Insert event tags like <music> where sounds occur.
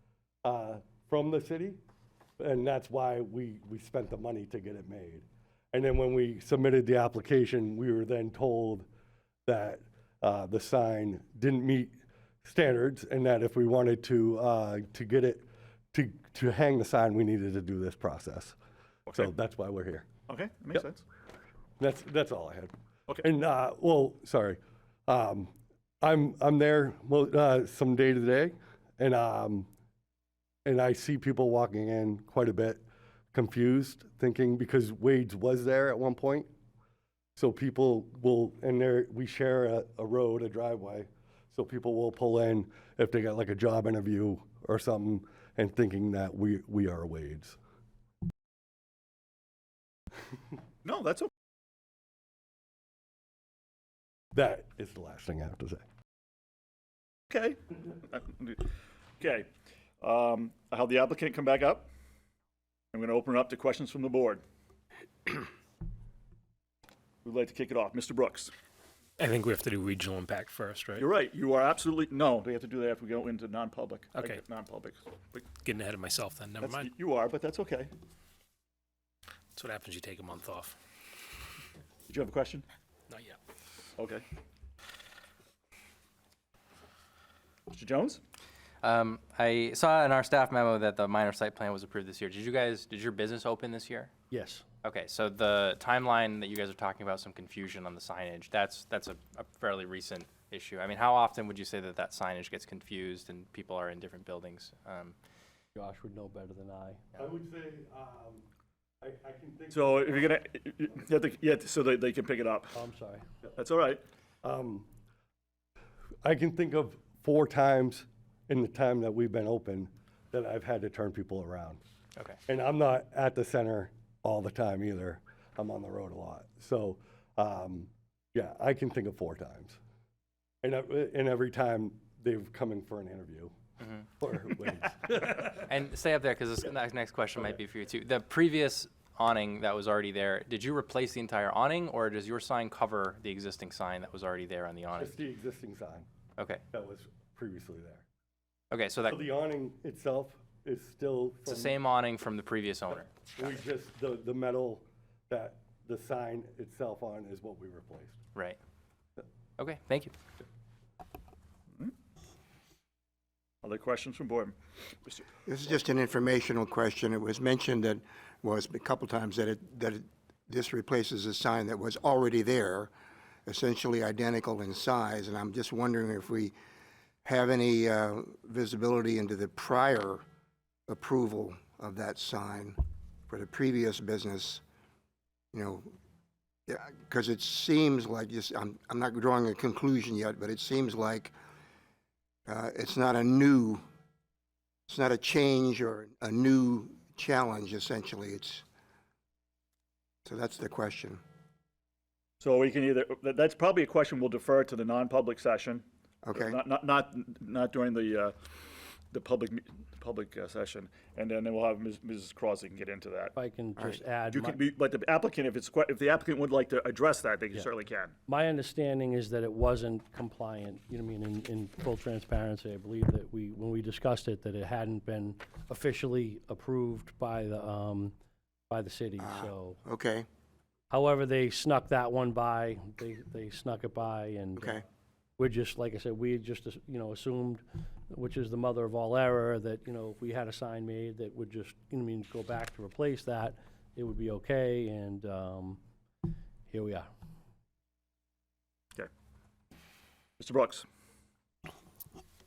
uh, from the city, and that's why we, we spent the money to get it made. And then when we submitted the application, we were then told that uh, the sign didn't meet standards, and that if we wanted to, uh, to get it, to, to hang the sign, we needed to do this process. So Okay. that's why we're here. Okay, that makes sense. That's, that's all I had. Okay. And, uh, well, sorry. Um, I'm, I'm there, mo- uh, some day to day and, um, and I see people walking in quite a bit confused, thinking because Wade's was there at one point. So people will, and there, we share a, a road, a driveway. So people will pull in if they got like a job interview or something and thinking that we, we are Wade's. No, that's okay. <laughs> That is the last thing I have to say. Okay. Okay. Um, I'll have the applicant come back up. I'm going to open it up to questions from the board. <coughs> Who'd like to kick it off? Mr. Brooks? I think we have to do regional impact first, right? You're right. You are absolutely, no, we have to do that if we go into non-public. I Okay. get Non-public. But Getting ahead of myself then, never that's- mind. You are, but that's okay. That's what happens, you take a month off. Did you have a question? Not yet. Okay. Mr. Jones? Um, I saw in our staff memo that the minor site plan was approved this year. Did you guys, did your business open this year? Yes. Okay, so the timeline that you guys are talking about, some confusion on the signage, that's, that's a a fairly recent issue. I mean, how often would you say that that signage gets confused and people are in different buildings? Um, Josh would know better than I. I would say, um, I, I can think. So if you're going to, you have to, you have to- so they, they can pick it up. Oh, I'm sorry. That's all right. Um, I can think of four times in the time that we've been open that I've had to turn people around. Okay. And I'm not at the center all the time either. I'm on the road a lot. So, um, yeah, I can think of four times. And, I- and every time they've come in for an interview Mm-hmm. <laughs> or waits. And stay up there, because this next, next question might be for you too. The previous awning that was already there, did you replace the entire awning, or does your sign cover the existing sign that was already there on the awning? It's the existing sign Okay, that was previously there. okay, so that, So the awning itself is still. it's the from- same awning from the previous owner? We just, the, the metal that the sign itself on is what we replaced. Right. Okay, thank you. Other questions from board? Mr. This is just an informational question. It was mentioned that, was a couple times, that it, that it, this replaces a sign that was already there, essentially identical in size, and I'm just wondering if we have any uh, visibility into the prior approval of that sign for the previous business, you know, because it seems like, just, I'm, I'm not drawing a conclusion yet, but it seems like uh, it's not a new it's not a change or a new challenge, essentially. It's, so that's the question. So we can either, that- that's probably a question we'll defer to the non-public session. Okay. Not, not, not, not during the, uh, the public, me- public uh, session. And then we'll have Ms. Mrs. Crosby can get into that. If I can just add, You my- can be, but the applicant, if it's, que- if the applicant would like to address that, they certainly can. my understanding is that it wasn't compliant, you know, what I mean, in, in full transparency, I believe that we, when we discussed it, that it hadn't been officially approved by the, um, by the city, Ah. so. Okay, However, they snuck that one by, they, they snuck it by, and. okay. we're just, like I said, we had just, as- you know, assumed, which is the mother of all error, that, you know, if we had a sign made that would just, you know, I mean, go back to replace that, it would be okay, and, um, here we are. Okay. Mr. Brooks?